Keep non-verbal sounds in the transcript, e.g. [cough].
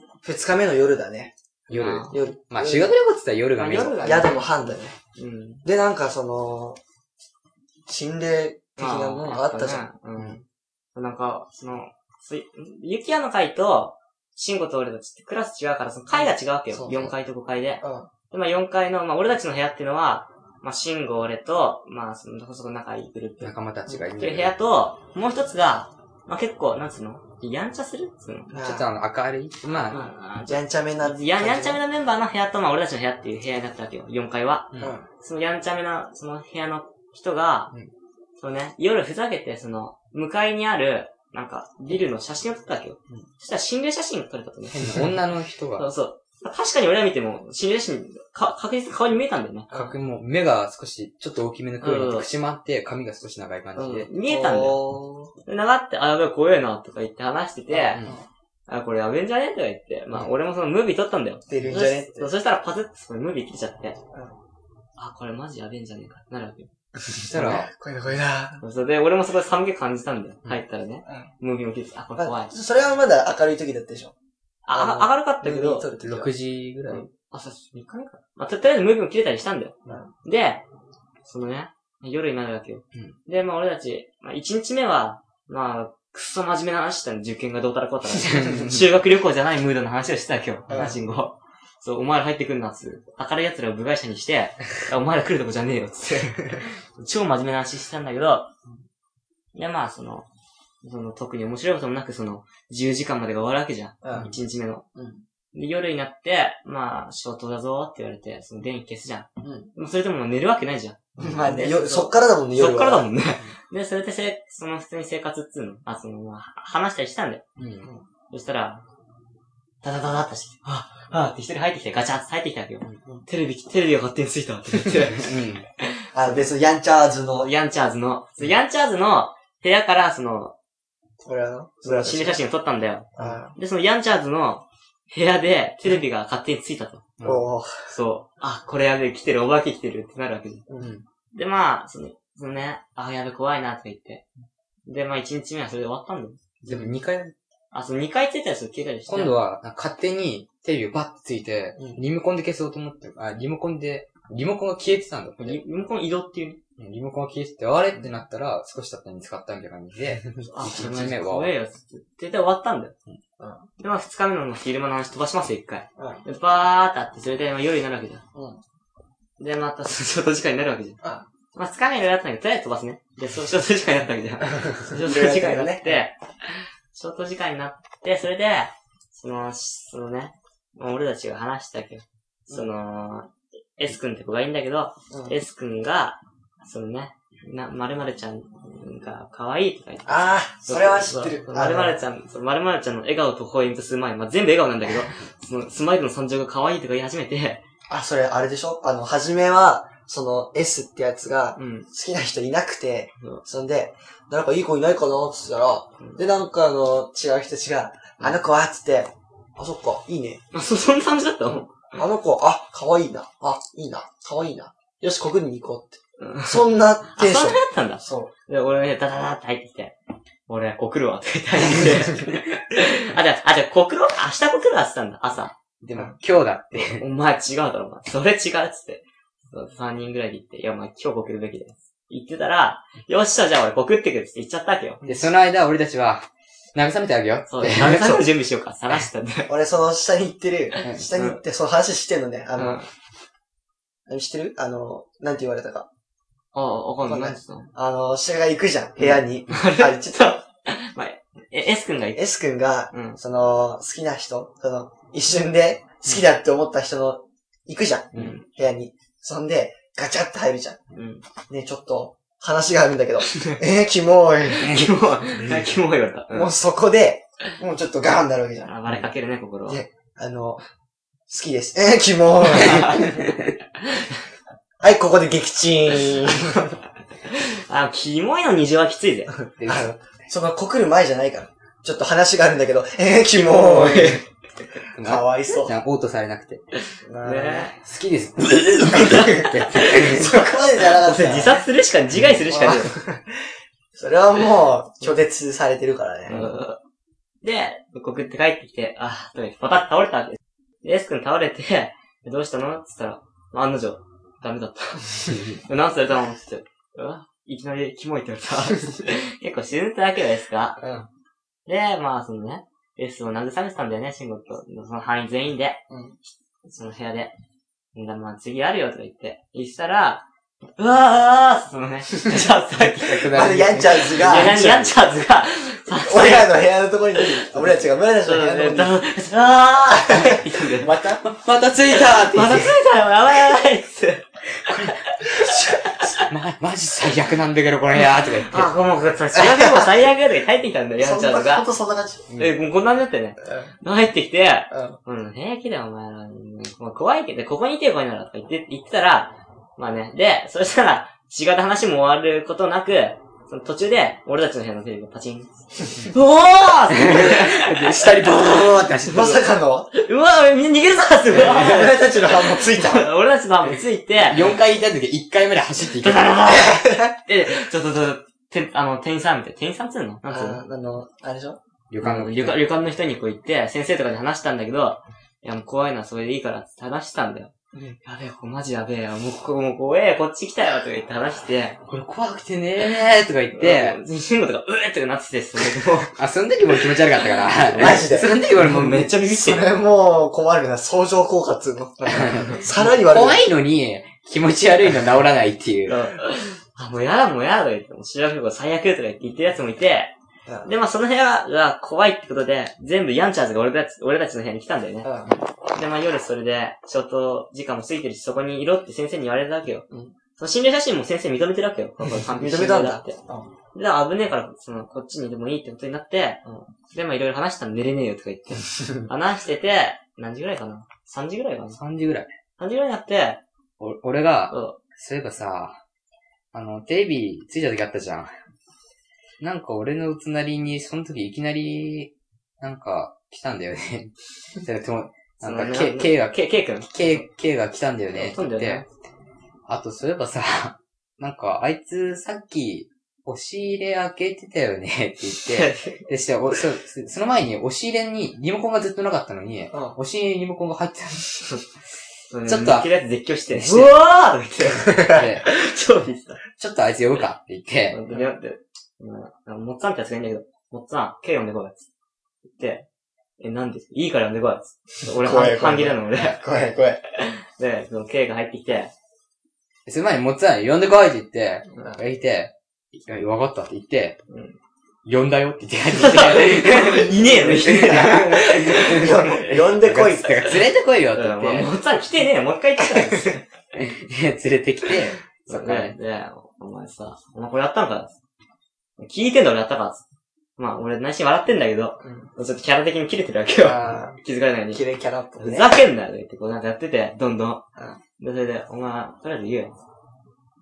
二日目の夜だね。夜。あ夜。まあ、修学旅行って言ったら夜がまあメイン。夜がね、宿も半だね。うん。で、なんかその、心霊的なものがあったじゃん。ん。うん。なんか、その、そいゆきやの会と、慎吾と俺たちってクラス違うから、その会が違うわけそよ。う4階と5階で。うん。で、まあ4階の、まあ俺たちの部屋っていうのは、まあ慎吾俺と、まあその、そこ仲いいグループ。仲間たちがいるんとだいけう部ど屋と、もう一つが、まあ結構、なんつうのやんちゃするつうのちょっとあの、明るい。まあ、まあやんちゃめな。や、やんちゃめなメンバーの部屋と、まあ俺たちの部屋っていう部屋だったわけよ。4階は。ううんん。そのやんちゃめな、その部屋の人が、うんそのね、夜ふざけて、その、向かいにある、なんか、ビルの写真を撮ったわけよ。うんそしたら心霊写真撮れたとね。変な女の人そが、うそう。確かに俺は見ても、心霊写真、か、確実に顔に見えたんだよね。かくもう目が少し、ちょっと大きめの黒いのうんと口もあって、髪が少し長い感じで。うん見えたんだよ。よ。で、長って、あ、やべえ、怖えな、とか言って話してて、うんあ、これやべえんじゃねとか言って、まあ、うん俺もそのムービー撮ったんだよ。出るんじゃねってそしそしたらパズってそのムービー切れちゃって、んあ、これマジやべえんじゃねえかってなるわけよ。そしたら、これだこれだ。それで、俺もそこで寒気感じたんだよ。うん入ったらね、ムービーも切れてて、あ、これ怖いあ。それはまだ明るい時だったでしょ。あ、あ明るかったけムービーど撮、る時は6時ぐらい。朝3日目かな。まあ、ととりあえずムービーも切れたりしたんだよ。うで、そのね、夜になるわけよ。で、まあ俺たち、まあ1日目は、まあ、くっそ真面目な話してたの、受験がどうたらこうたら。修学旅行じゃないムードの話をしてたわけよ、うん話後。そう、お前ら入ってくんなっつう。明るい奴らを部外者にして、いやお前ら来るとこじゃねえよっつって。超真面目な話してたんだけど、で、まあその、その特に面白いこともなく、その、10時間までが終わるわけじゃん。うん。一日目の。うんで、夜になって、まあ、消灯だぞって言われて、その電気消すじゃん。うんでもそれでも寝るわけないじゃん。まあね、よそっからだもんね、そっ夜は。からだもんね。で、それでせ、その普通に生活っつうの、あ、その、まあ、は話したりしたんだよ。うん。そしたら、ダダダダってしてきて、あ、あって一人入ってきて、ガチャって入ってきたわけよ。テレビ、テレビが勝手についたって言って。あ、別にヤンチャーズの、ヤンチャーズの、そのヤンチャーズの部屋から、その、俺らのその心霊写真を撮ったんだよ。あで、そのヤンチャーズの部屋でテレビが勝手についたと。うんおーそう。あ、これやべえ、来てる、お化け来てるってなるわけじゃん。うん。で、まあ、その、そのね、あ、やべ、怖いなとか言って。で、まあ、一日目はそれで終わったんだよ。でも2回、あ、その2回ついたやつを消えたりして。今度は、勝手にテレビをバッてついてうん、リモコンで消そうと思って、あ、リモコンで、リモコンが消えてたんだって。リ、リモコン移動っていうね。うんリモコンが消えてて、あれってなったら、少し経ったら見つかったみたいな感じで、あ、一それ日目は怖えよ、つって。絶対終わったんだよ。うんで、まあ、二日目の昼間の話飛ばしますよ、一回。うんで、バーってあって、それでまあ夜になるわけじゃん。うんで、また、ショート時間になるわけじゃん。あまあ、二日目いろいろあったんだけど、とりあえず飛ばすね。で、そう、ショート時間になったわけじゃん。ショート時間になって、ショート時間になって、それで、その、しそのね、まあ俺たちが話したけど、その、S 君って子がいいんだけど、うん S 君が、そのね、な、まるちゃんが可愛いとか言って。あー、それは知ってる。まるまるちゃん、そうまるまるちゃんの笑顔と微笑みとスマイル、まあ、全部笑顔なんだけ [laughs] ど、その、スマイルの惨状が可愛いとか言い始めて、あ、それあれでしょあの、初めは、その S ってやつが、うん好。きな人いなくてうん、そんで、なんかいい子いないかなって言ったうんら、で、なんかあの、違う人たちが、うんあの子はっつって、あ、そっか、いいね。まあ、そ、そんな感じだったのあの子、あ、可愛いな。あ、いいな。可愛いな。よし、国に行こうっうんて。そんなあ、そテんンなショ感じンだ。ったんだ。そで、俺の部屋ダダダって入ってきて、俺、告るわって言って入ってき [laughs] て、あ、じゃあ、あ、じゃあ、告るわ明日告るわって言ったんだ、朝。でも、今日だって。お前違うだろ、お前。それ違うっつって。そう3人ぐらいで言って、いや、お前今日告るべきだよ。言ってたら、よっしゃ、じゃあ俺告ってくるっつって言っちゃったわけよ。で、その間、俺たちは、 [laughs] 慰めてあげようって。そう、 [laughs] ダメさんの準備しようか、探してたんだう。俺、その下に行ってるう、ん下に行って、その話してんのね。 [laughs] あうんの、知ってるあの、なんて言われたか。ああ、わかんない。わかんない何したのあの、下が行くじゃん、部屋に。あ、ちょっちょと、っと、まあ、え、S 君がいて、 S 君が、うん。その、好きな人、その、一瞬で好きだって思った人の、行くじゃん、ううんん。部屋に。そんで、ガチャって入るじゃん。うん。ね、ちょっと、話があるんだけ [laughs] ど。えー、キモい。キモい、キモい言われた。うんもうそこで、もうちょっとガーンになるわけじゃん。あ、バレかけるね、心は。であの、好きです。えー、キモい。 [laughs] はい、ここで撃沈。あ、キモいの虹はきついぜ。であの、その、告る前じゃないから。ちょっと話があるんだけど、えー、キモい。かわいそうじ。ゃあ、オートされなくて。好ねねきです。 [laughs] そこまでじゃなかったよ。自殺するしか、自害するしかねそれはもう、拒絶されてるからね。え。で、告って帰ってきて、あー、とか言ってパタッと倒れたわけです。で S 君倒れて、どうしたのって言ったら、案の定、ダメだった。何されたのって言って、うわいきなりキモいって言われた。 [laughs] 結構死ぬってわけよ、S が。うん。で、まあ、そのね、S を慰めてたんだよね、慎吾と。その範囲全員で。その部屋で。んだ、まあ、次あるよ、とか言って。言ったら、うわーそ [laughs] のね、ジャズが、あの、ヤンチャーズが、ヤンヤンチャーズが、さ俺らの部屋のところに、俺たちが村田そさんのう部ね、屋だのあーって言ってんだよ。またまたついたって言まっだて着いたよ、やばいやばいっつって。 [laughs] ま、マジ最悪なんだけど、これやーとか言 [laughs] って。あ、もう、それでも最悪で帰ってきたんだよ、ヤンそチャんーな、ズほんが。とそんな感じ。うんえ、もうこんなんだってね。入ってきて、うん。うん、平気だよ、お前ら。うんまあ怖いけど、ここにいてよ、ここになら、とか言って、言ってたら、まあね。で、そしたら、違った話も終わることなく、その途中で、俺たちの部屋のテレビがパチン。おーで、下にボーって走って。まさかの、うわみんな逃げるぞすごい俺たちの班もついた。俺たちの班もついて、 4回いた時1回目で走っていけた。で、ちょっと、ちょっと、てあの、店員さんみたいな。店員さんっつうのなんつうのああの、あれでしょ旅あの旅館旅館の人にこう言って、先生とかに話したんだけど、いや、もう怖いな、それでいいからって話したんだよ。うんやべえ、ここマジやべえよ。もうここ、もう怖えよ、こっち来たよ、とか言って話して、これ怖くてねーとか言って、で、慎吾とか、うえーとかなってて、それでもあ、その時も気持ち悪かったから。マジでその時俺もう、うめめっっちちゃビビってそる。れもう困るな、相乗効果っつうの。ゃ。さらに悪い。怖いのに、気持ち悪いの治らないっていう。あ、もうやだ、もうやだ、とか言って、もう修学旅行最悪とか言って言ってるやつもいて、うんで、まあその部屋が怖いってことで、全部ヤンチャーズが俺たち、俺たちの部屋に来たんだよね。うんで、まあ夜それで、ショート時間も過ぎてるし、そこにいろって先生に言われたわけよ。うんその心霊写真も先生認めてるわけ [laughs] よ。認めたんだって。で、だから危ねえから、その、こっちにでもいいってことになって、うんで、まあいろいろ話したら寝れねえよとか言って。話してて、何時ぐらいかな ?3 時ぐらいかな3時ぐらい。 ?3 時ぐらいになって、お俺が、うんそういえばさ、あの、テレビついた時あったじゃん。なんか俺の隣に、その時いきなり、なんか、来たんだよ [laughs] ね。それともなんか、その K、K が、 K、K 君 K、K が来たんだよね。そう飛んだよねってあと、そういえばさ、 [laughs] なんか、あいつさっき、押し入れ開けてたよねって言って、 [laughs] でして、おそその前に押し入れにリモコンがずっとなかったのに、うん押し入れにリモコンが入ってたんですよちょっちょっと寝てるやつ絶叫して。してうわーとか言って。で [laughs] 超ビビった。ちょっとあいつ呼ぶかって言って、で、待って、うんもっさんってやつがいいんだけど、もっさん、K 呼んでこいやつ。って、え、なんでいいから呼んでこいやつ。俺、怖い半怖い半切れなの、俺。怖い怖い。で、その K が入ってきて、その前にもっつぁん呼んでこいって言って、うん言って、いやわかったって言ってうん、呼んだよって [laughs] 言って帰ってきて、いねえよ、い [laughs] ねえよ。よ呼んでこいっててか [laughs] 連れてこいよって言だかっらてもう、もっさん来てねえよ、もう一回来たんですよ。で、 [laughs] 連れてきて、そっからで、で、お前さ、お前これやったのか聞いてんだ俺やったかまあ、俺内心笑ってんだけど、ちょっとキャラ的に切れてるわけよ。あ気づかれないようーに。キレイキャラっぽくふね。ざけんなよとか言って、こうなんかやってて、どんどん。で、それで、お前、とりあえず言うよ。